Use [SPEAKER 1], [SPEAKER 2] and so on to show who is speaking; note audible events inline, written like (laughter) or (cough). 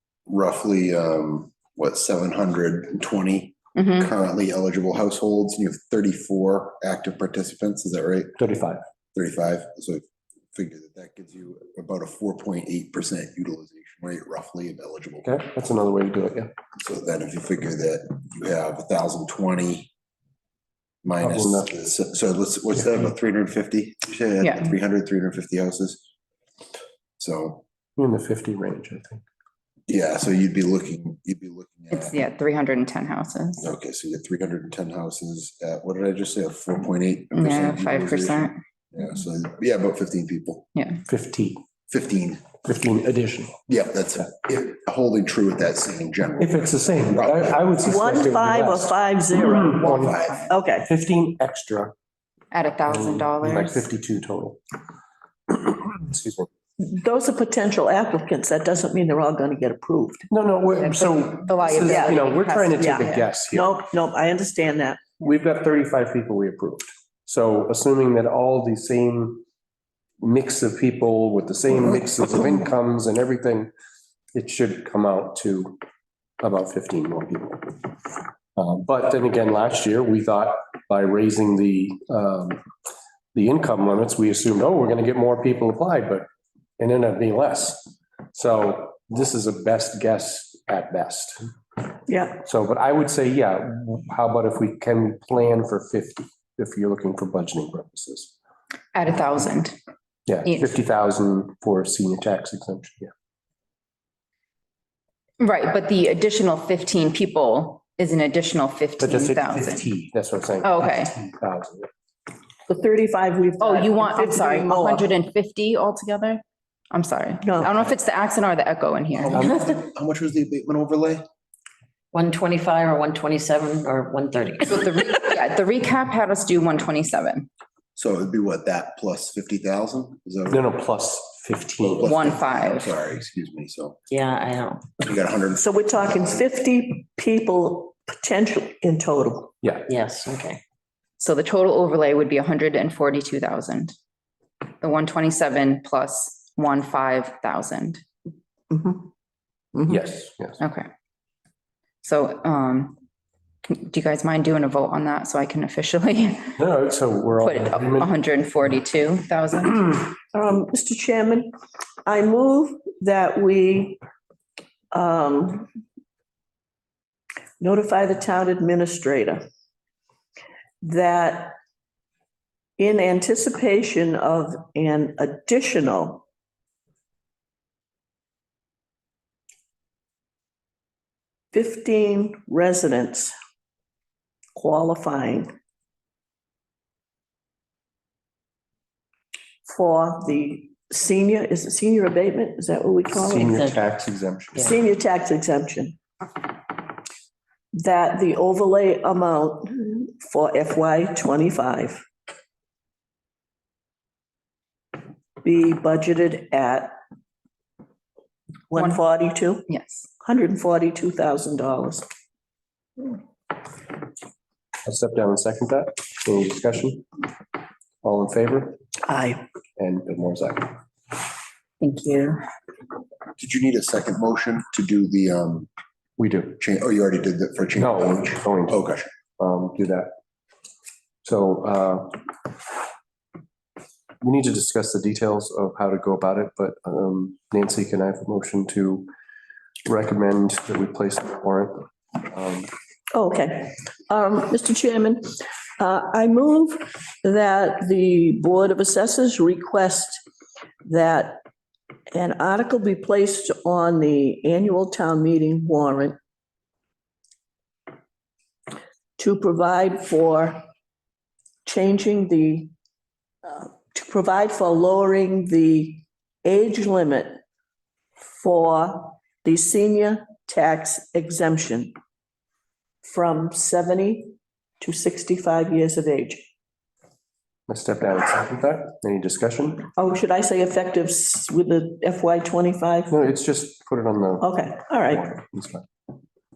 [SPEAKER 1] roughly, um, what, seven hundred and twenty
[SPEAKER 2] Mhm.
[SPEAKER 1] currently eligible households, and you have thirty-four active participants, is that right?
[SPEAKER 3] Thirty-five.
[SPEAKER 1] Thirty-five, so figure that that gives you about a four point eight percent utilization rate roughly of eligible.
[SPEAKER 3] Okay, that's another way to do it, yeah.
[SPEAKER 1] So then if you figure that you have a thousand twenty minus,
[SPEAKER 3] Probably
[SPEAKER 1] so so let's, what's that, about three hundred and fifty?
[SPEAKER 2] Yeah.
[SPEAKER 1] 300, 350 houses. So,
[SPEAKER 3] In the fifty range, I think.
[SPEAKER 1] yeah, so you'd be looking, you'd be looking at.
[SPEAKER 2] It's, yeah, three hundred and ten houses.
[SPEAKER 1] Okay, so you get three hundred and ten houses at, what did I just say, a four point eight?
[SPEAKER 2] Yeah, five percent.
[SPEAKER 1] Yeah, so, yeah, about fifteen people,
[SPEAKER 3] Fifteen.
[SPEAKER 1] fifteen,
[SPEAKER 3] Fifteen additional.
[SPEAKER 1] yeah, that's, it. holding true with that same general.
[SPEAKER 3] If it's the same, I, I would suspect. it would
[SPEAKER 4] One
[SPEAKER 3] be
[SPEAKER 4] five or
[SPEAKER 3] less.
[SPEAKER 4] five zero? Mm-hmm.
[SPEAKER 3] One-
[SPEAKER 4] Okay,
[SPEAKER 3] Fifteen extra. Um,
[SPEAKER 2] At a thousand
[SPEAKER 3] Like
[SPEAKER 2] dollars.
[SPEAKER 3] fifty-two total. (coughs) Excuse me.
[SPEAKER 4] those are potential applicants. That doesn't mean they're all going to get approved.
[SPEAKER 3] No, no, we're,
[SPEAKER 2] And
[SPEAKER 3] so,
[SPEAKER 2] The
[SPEAKER 3] this is,
[SPEAKER 2] liability.
[SPEAKER 3] you know, we're
[SPEAKER 2] has
[SPEAKER 3] trying to
[SPEAKER 2] be-
[SPEAKER 3] take a
[SPEAKER 2] yeah.
[SPEAKER 3] guess here.
[SPEAKER 4] Nope, nope, I understand that.
[SPEAKER 3] We've got thirty-five people we approved. So assuming that all the same mix of people with the same mixes of incomes and everything, it should come out to about fifteen more people. Uh, But then again, last year, we thought by raising the, um, the income limits, we assumed, oh, we're gonna get more people applied, but it ended up being less. So this is a best guess at best.
[SPEAKER 4] Yeah,
[SPEAKER 3] So, but I would say, yeah, how about if we can plan for 50, if you're looking for budgeting purposes?
[SPEAKER 2] At a thousand.
[SPEAKER 3] Yeah,
[SPEAKER 2] Yeah.
[SPEAKER 3] 50,000 for senior tax exemption, yeah.
[SPEAKER 2] Right, but the additional fifteen people is an additional
[SPEAKER 3] But
[SPEAKER 2] fifteen
[SPEAKER 3] just hit
[SPEAKER 2] thousand.
[SPEAKER 3] 50, that's what I'm saying.
[SPEAKER 2] Oh, okay.
[SPEAKER 3] 50,000, yeah.
[SPEAKER 4] the thirty-five we've.
[SPEAKER 2] Oh,
[SPEAKER 4] got
[SPEAKER 2] you
[SPEAKER 4] and
[SPEAKER 2] want, I'm
[SPEAKER 4] 50
[SPEAKER 2] sorry,
[SPEAKER 4] more.
[SPEAKER 2] hundred and fifty altogether? I'm sorry. I
[SPEAKER 4] No.
[SPEAKER 2] don't know if it's the accent or the
[SPEAKER 3] (laughs)
[SPEAKER 2] echo in here.
[SPEAKER 1] How much was the abatement overlay?
[SPEAKER 5] One twenty-five or one twenty-seven or one thirty.
[SPEAKER 2] So the re- yeah, the recap had us do one twenty-seven,
[SPEAKER 1] So it'd be what, that plus fifty thousand? Is that?
[SPEAKER 3] No, no, plus 15.
[SPEAKER 2] one
[SPEAKER 1] I'm
[SPEAKER 2] five.
[SPEAKER 1] Sorry, excuse me, so
[SPEAKER 5] Yeah, I know.
[SPEAKER 1] you got hundred,
[SPEAKER 4] So we're talking fifty people potential in total.
[SPEAKER 5] Yes, okay.
[SPEAKER 2] So the total overlay would be hundred and forty-two thousand. The one twenty-seven plus one five thousand.
[SPEAKER 4] Mhm.
[SPEAKER 2] Mm-hmm.
[SPEAKER 4] Mhm.
[SPEAKER 3] Yes, yes.
[SPEAKER 2] Okay. So, um, can- do you guys mind doing a vote on that so I can officially (laughs)
[SPEAKER 3] No, so we're all.
[SPEAKER 2] put it up hundred and forty-two thousand?
[SPEAKER 4] Um, Mr. Chairman, I move that we um, notify the town administrator that in anticipation of an additional fifteen residents qualifying for the senior, is it senior abatement? Is that what
[SPEAKER 2] Oh,
[SPEAKER 4] we call it?
[SPEAKER 3] Senior tax exemption.
[SPEAKER 5] Yeah.
[SPEAKER 4] Senior tax exemption. That the overlay amount for FY twenty-five be budgeted at one forty-two,
[SPEAKER 2] Yes.
[SPEAKER 4] hundred and forty-two thousand dollars.
[SPEAKER 3] I'll step down and second that. Any discussion? All in favor?
[SPEAKER 4] Aye.
[SPEAKER 3] And Bill Moore's aye.
[SPEAKER 2] Thank you.
[SPEAKER 1] did you need a second motion to do the, um,
[SPEAKER 3] We do.
[SPEAKER 1] change, oh, you already did that for change?
[SPEAKER 3] No, we're going to.
[SPEAKER 1] Oh, gosh.
[SPEAKER 3] um, do that. So, uh, we need to discuss the details of how to go about it, but, um, Nancy, can I have a motion to recommend that we place the warrant? Um,
[SPEAKER 4] Oh, Okay. Um, Mr. Chairman, uh, I move that the Board of Assessors request that an article be placed on the annual town meeting warrant to provide for changing the, uh, to provide for lowering the age limit for the senior tax exemption from 70 to 65 years of age.
[SPEAKER 3] I step down and second that. Any discussion?
[SPEAKER 4] Oh, should I say effective s- with the FY 25?
[SPEAKER 3] No, it's just put it on the
[SPEAKER 4] Oh, Okay, all right.
[SPEAKER 3] warrant. It's fine.